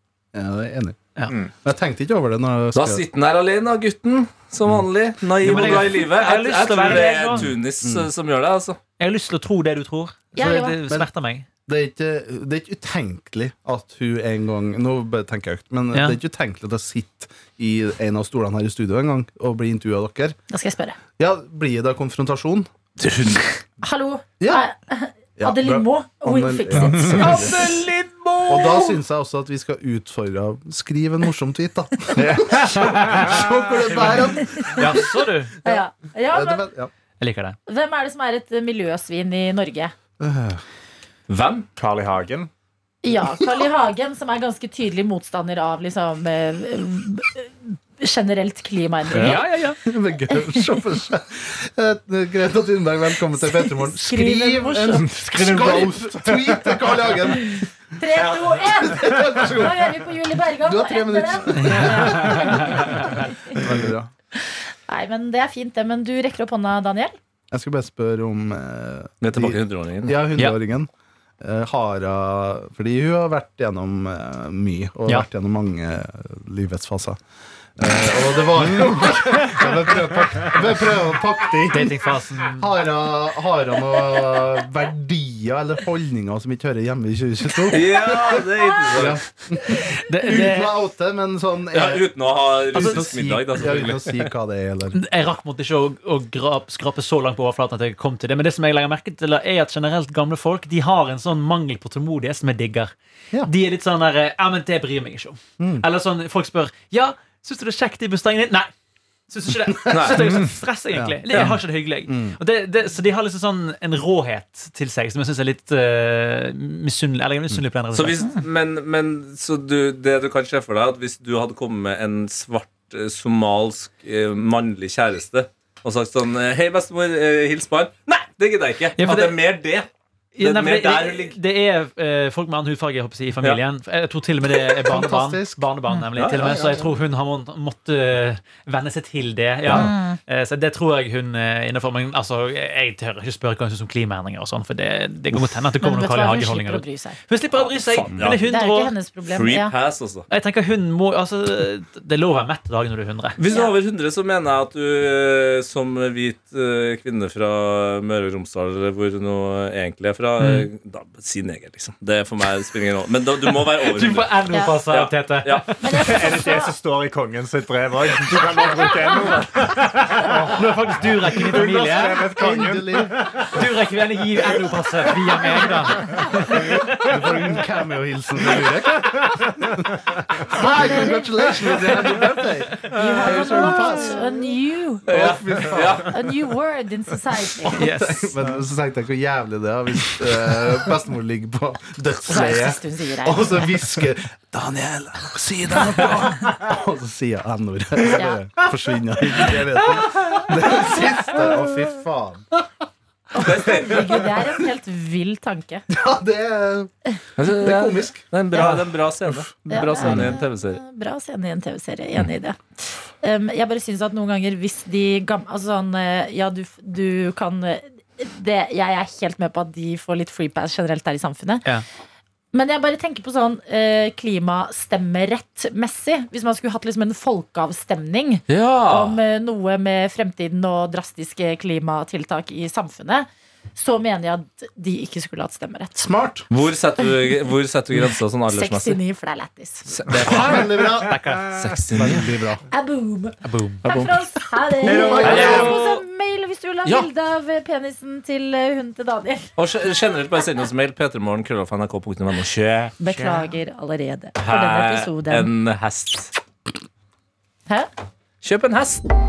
Ja, jeg er enig. Mm. Ja. Men jeg tenkte ikke over det. Når jeg Da skrev- sitter han her alene, da, gutten. Som vanlig. Naiv Ja, og men jeg- glad i livet. jeg har Jeg, lyst jeg til å være tror det det er en gang. Tunis eh, som gjør det. altså Jeg har lyst til å tro det du tror. Så Ja, det, ja. det smerter meg. det, er ikke, det er ikke utenkelig at hun en gang Nå bare tenker jeg høyt, men Ja. det er ikke utenkelig at jeg sitter i en av stolene her i studio en gang og blir intervjua av dere. Da skal jeg spørre. Ja, blir det konfrontasjon? Hallo, Ah, Ja. Ja, Adeline bra. Moe, we'll Annel- fix ja. it. Og da syns jeg også at vi skal utfordre Skriv en morsom tweet, da. Se hvor det bærer an. Ja, så du. Ja. ja, Ja, men det- ja. Jeg liker det. hvem er det som er et eh, miljøsvin i Norge? Hvem? Carl I. Hagen. Ja, Carl I. Hagen, som er ganske tydelig motstander av liksom eh, generelt klimaendringer. Ja, ja, ja. Det er gøy å se for seg. Eh, Greta Thunberg, velkommen til Petremorgen. Skriv en Skriv en morsom- skarp tweet til Carl I. Hagen! Tre, to, én! Vær så Hva god. gjør vi på Julie Bergan? Du har tre Etter minutter. den? Veldig bra. Nei, men Det er fint, det. Men du rekker opp hånda, Daniel. Jeg skal bare spørre om eh, Vi er tilbake de- til hundreåringen. Mm. Ja, hundreåringen. Eh, Hara Fordi hun har vært gjennom eh, mye, og Ja. vært gjennom mange eh, livets faser. Eh, og det var jo Jeg vil prøve å pakke- jeg vil prøve å pakke det inn. Datingfasen. Har hun- har hun noen verdier eller holdninger som ikke hører hjemme i 2022? Ja, det er Ja. interessant. Det, Uten det, å oute, men sånn Ja, eh, uten å ha uten Altså, å russisk si- middag, da, ja, uten selvfølgelig. å si hva det er, eller jeg rakk måtte ikke å, å grap, skrape så langt på overflaten at jeg kom til det. Men det som jeg legger merke til, er at generelt gamle folk De har en sånn mangel på tålmodighet som jeg digger. Ja. De er litt sånn der Ja, men det bryr jeg meg ikke om. Eller sånn folk spør Ja, syns du det er kjekt i Mustangen din? Nei. Syns du ikke det? Synes det er sånn stress, egentlig. Jeg har ikke det hyggelig. jeg. Og det, det, så de har liksom sånn en råhet til seg som jeg syns er litt eh, misunnelig. Eller jeg er misunnelig på den rett Så og slett. hvis, men men så du, det du kan se for deg, at hvis du hadde kommet med en svart eh, somalsk eh, mannlig kjæreste og sagt sånn eh, Hei, bestemor, eh, hils på han. Nei, det gidder jeg ikke. Ja, for at det det- er mer det. Det er Nei, for mer det, der hun det, ligger. det er eh, folk med annen hudfarge jeg håper å si, i familien. Jeg tror til og med det er barnebarn. Fantastisk. barnebarn nemlig, Ja, til og ja, med, ja, Så ja. jeg tror hun har må- måtte eh, venne seg til det. Ja. Eh, Så det tror jeg hun eh, innenfor. Men altså, jeg jeg tør ikke spørre hva hun syns om klimaendringer og sånn, for det, det kommer til å hende at det Men kommer vet noen du Kari hva, hun slipper Hage-holdninger å ut. bry seg. Hun slipper å bry seg. Faen, Hun ja. er Det er 100 ikke år. hennes problem. Free Ja. pass, altså. Jeg tenker hun må, altså, Det er lov å være mett dagen når du er 100. Hvis du er over 100, så mener jeg at du eh, som hvit eh, kvinne fra Møre og Romsdal, eller hvor du nå egentlig er fra, eh, da, si neger, liksom. Det er for meg spiller ingen rolle. Men da, du må være over Du 100. får NO-passe, Ja. Tete. Ja. Er det det som står i kongen sitt brev òg? Du kan bare bruke en ord. Nå er faktisk du rekker min familie. Underskrevet kongen. Endelig! Du rekker gjerne gi NO-passet via meg, da. Du får en cameo-hilsen fra Durek. Hi, congratulations! You had your birthday! You have Free a pass. word, a new, Ja. Ja. a new word in society. Yes. Men så tenkte jeg hvor jævlig det er hvis eh, bestemor ligger på Så er det dødsleiet. siste hun sier Og her. så hvisker 'Daniel, si det noe!' Og så sier jeg N-ordet. Så bare Forsvinner i evigheten. Det er det siste. Å, fy faen. Herregud, Det er en helt vill tanke. Ja, det er, det er komisk. Altså, Det er en bra, det er en bra scene. En bra scene i en TV-serie. Bra scene i en TV-serie. Enig i det. Um, jeg bare syns at noen ganger hvis de gamle Altså sånn eh, Ja, du, f- du kan eh, det, Jeg er helt med på at de får litt free pass generelt der i samfunnet. Ja. Men jeg bare tenker på sånn eh, klimastemmerettmessig. Hvis man skulle hatt liksom en folkeavstemning Ah. om eh, noe med fremtiden og drastiske klimatiltak i samfunnet, så mener jeg at de ikke skulle hatt stemmerett. Smart. Hvor setter du, hvor setter du grensa sånn aldersmessig? 69, for det er lættis. Veldig bra. 69. Veldig bra. A boom! Boom. Takk for oss. Ha det. Send oss en mail hvis du vil ha Ja. bilde av penisen til eh, hunden til Daniel. Og ge- generelt bare send oss mail. p3morgen.krøllalfa.nrk.no. Kjøp Beklager allerede for denne her episoden. en hest. Hæ? Kjøp en hest!